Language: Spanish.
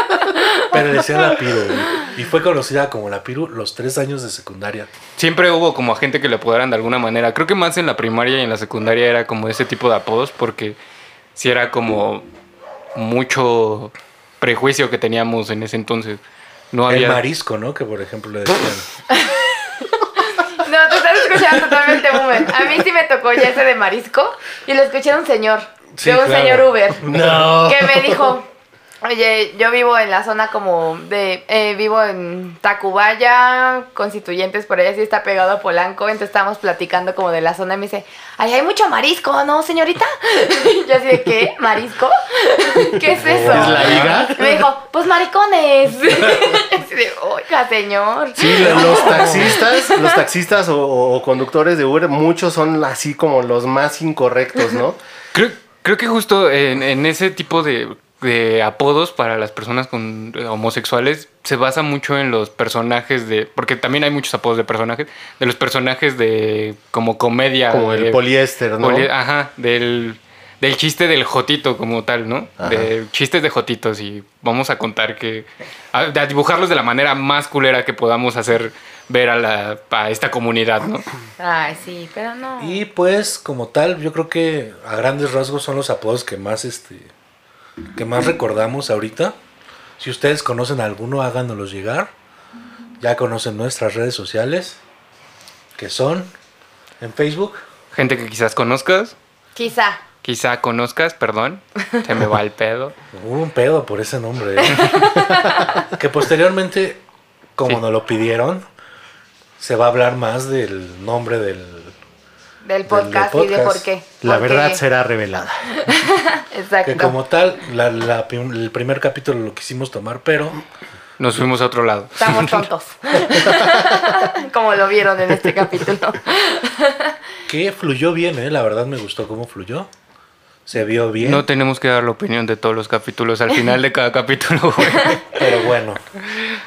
Pero le decían la piru. güey. Y fue conocida como la piru los tres años de secundaria. Siempre hubo como a gente que le apodaran de alguna manera. Creo que más en la primaria y en la secundaria era como ese tipo de apodos porque si era como mucho prejuicio que teníamos en ese entonces. No El había... marisco, ¿no? Que por ejemplo le decían. No, tú estás escuchando totalmente Uber. A mí sí me tocó ya ese de marisco y lo escuché a un señor. Sí, de un claro. señor Uber. No. que me dijo, oye, yo vivo en la zona como de, eh, vivo en Tacubaya, Constituyentes, por allá sí está pegado a Polanco, entonces estábamos platicando como de la zona y me dice, ay, hay mucho marisco, ¿no, señorita? Y yo así de, ¿qué? ¿Marisco? ¿Qué es eso? ¿Es la liga? Y Me dijo, pues maricones. Y yo así de, oiga, señor. Sí, lo- los taxistas, los taxistas o, o conductores de Uber, muchos son así como los más incorrectos, ¿no? Creo, creo que justo en, en ese tipo de, de apodos para las personas con, homosexuales se basa mucho en los personajes de... Porque también hay muchos apodos de personajes. De los personajes de como comedia. Como el de- poliéster, ¿no? Poli- ajá, del, del chiste del jotito como tal, ¿no? Ajá. De chistes de jotitos y vamos a contar que... A, a dibujarlos de la manera más culera que podamos hacer ver a, la, a esta comunidad, ¿no? Ay, sí, pero no. Y pues, como tal, yo creo que a grandes rasgos son los apodos que más este que más recordamos ahorita. Si ustedes conocen alguno, háganoslos llegar. Ya conocen nuestras redes sociales, que son en Facebook. Gente que quizás conozcas, Quizá. quizá conozcas, perdón, se me va el pedo. Hubo un pedo por ese nombre. ¿eh? que posteriormente, como Sí. nos lo pidieron, se va a hablar más del nombre del... Del Del- del podcast, y de por podcast. qué. La Porque- verdad será revelada. Exacto. Que como tal, la- la prim- el primer capítulo lo quisimos tomar, pero Nos fuimos a otro lado. Estamos tontos. Como lo vieron en este capítulo. Que fluyó bien, ¿eh? La verdad me gustó cómo fluyó. Se vio bien. No tenemos que dar la opinión de todos los capítulos al final de cada capítulo, güey. Pero bueno,